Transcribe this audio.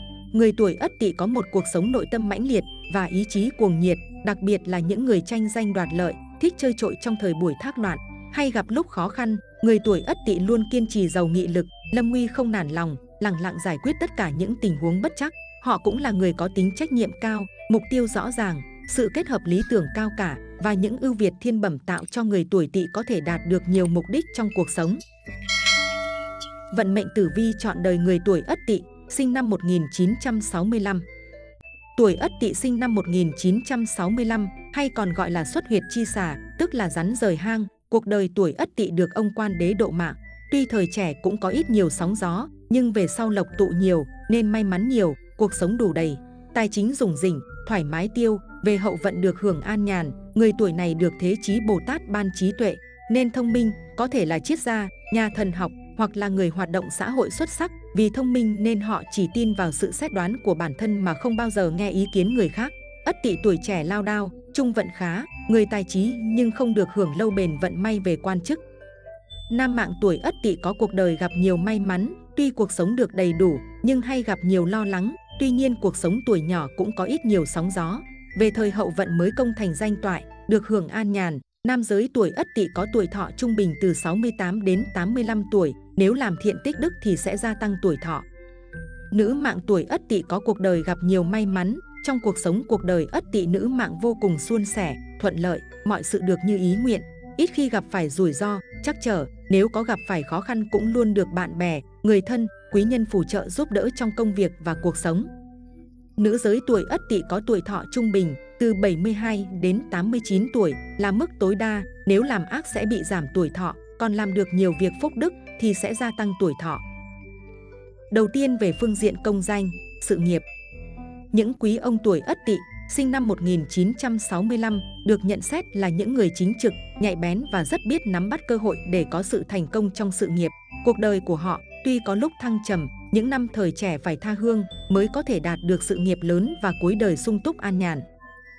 Người tuổi Ất Tỵ có một cuộc sống nội tâm mãnh liệt và ý chí cuồng nhiệt, đặc biệt là những người tranh danh đoạt lợi, thích chơi trội trong thời buổi thác loạn, hay gặp lúc khó khăn, người tuổi Ất Tỵ luôn kiên trì giàu nghị lực, lâm nguy không nản lòng, lặng lặng giải quyết tất cả những tình huống bất chắc. Họ cũng là người có tính trách nhiệm cao, mục tiêu rõ ràng, sự kết hợp lý tưởng cao cả và những ưu việt thiên bẩm tạo cho người tuổi Tỵ có thể đạt được nhiều mục đích trong cuộc sống. Vận mệnh tử vi chọn đời người tuổi Ất Tỵ, sinh năm 1965. Tuổi Ất Tỵ sinh năm 1965 hay còn gọi là xuất huyệt chi xả, tức là rắn rời hang. Cuộc đời tuổi Ất Tỵ được ông quan đế độ mạng. Tuy thời trẻ cũng có ít nhiều sóng gió, nhưng về sau lộc tụ nhiều nên may mắn nhiều, cuộc sống đủ đầy, tài chính rủng rỉnh, thoải mái tiêu, về hậu vận được hưởng an nhàn, người tuổi này được thế chí Bồ Tát ban trí tuệ, nên thông minh, có thể là triết gia, nhà thần học hoặc là người hoạt động xã hội xuất sắc. Vì thông minh nên họ chỉ tin vào sự xét đoán của bản thân mà không bao giờ nghe ý kiến người khác. Ất tỵ tuổi trẻ lao đao, trung vận khá, người tài trí nhưng không được hưởng lâu bền vận may về quan chức. Nam mạng tuổi Ất tỵ có cuộc đời gặp nhiều may mắn, tuy cuộc sống được đầy đủ nhưng hay gặp nhiều lo lắng, tuy nhiên cuộc sống tuổi nhỏ cũng có ít nhiều sóng gió. Về thời hậu vận mới công thành danh toại, được hưởng an nhàn, nam giới tuổi Ất Tỵ có tuổi thọ trung bình từ 68 đến 85 tuổi, nếu làm thiện tích đức thì sẽ gia tăng tuổi thọ. Nữ mạng tuổi Ất Tỵ có cuộc đời gặp nhiều may mắn, trong cuộc sống cuộc đời Ất Tỵ nữ mạng vô cùng suôn sẻ, thuận lợi, mọi sự được như ý nguyện, ít khi gặp phải rủi ro, chắc trở, nếu có gặp phải khó khăn cũng luôn được bạn bè, người thân, quý nhân phù trợ giúp đỡ trong công việc và cuộc sống. Nữ giới tuổi Ất Tỵ có tuổi thọ trung bình từ 72 đến 89 tuổi là mức tối đa, nếu làm ác sẽ bị giảm tuổi thọ, còn làm được nhiều việc phúc đức thì sẽ gia tăng tuổi thọ. Đầu tiên về phương diện công danh, sự nghiệp. Những quý ông tuổi Ất Tỵ sinh năm 1965 được nhận xét là những người chính trực, nhạy bén và rất biết nắm bắt cơ hội để có sự thành công trong sự nghiệp. Cuộc đời của họ tuy có lúc thăng trầm, những năm thời trẻ phải tha hương mới có thể đạt được sự nghiệp lớn và cuối đời sung túc an nhàn.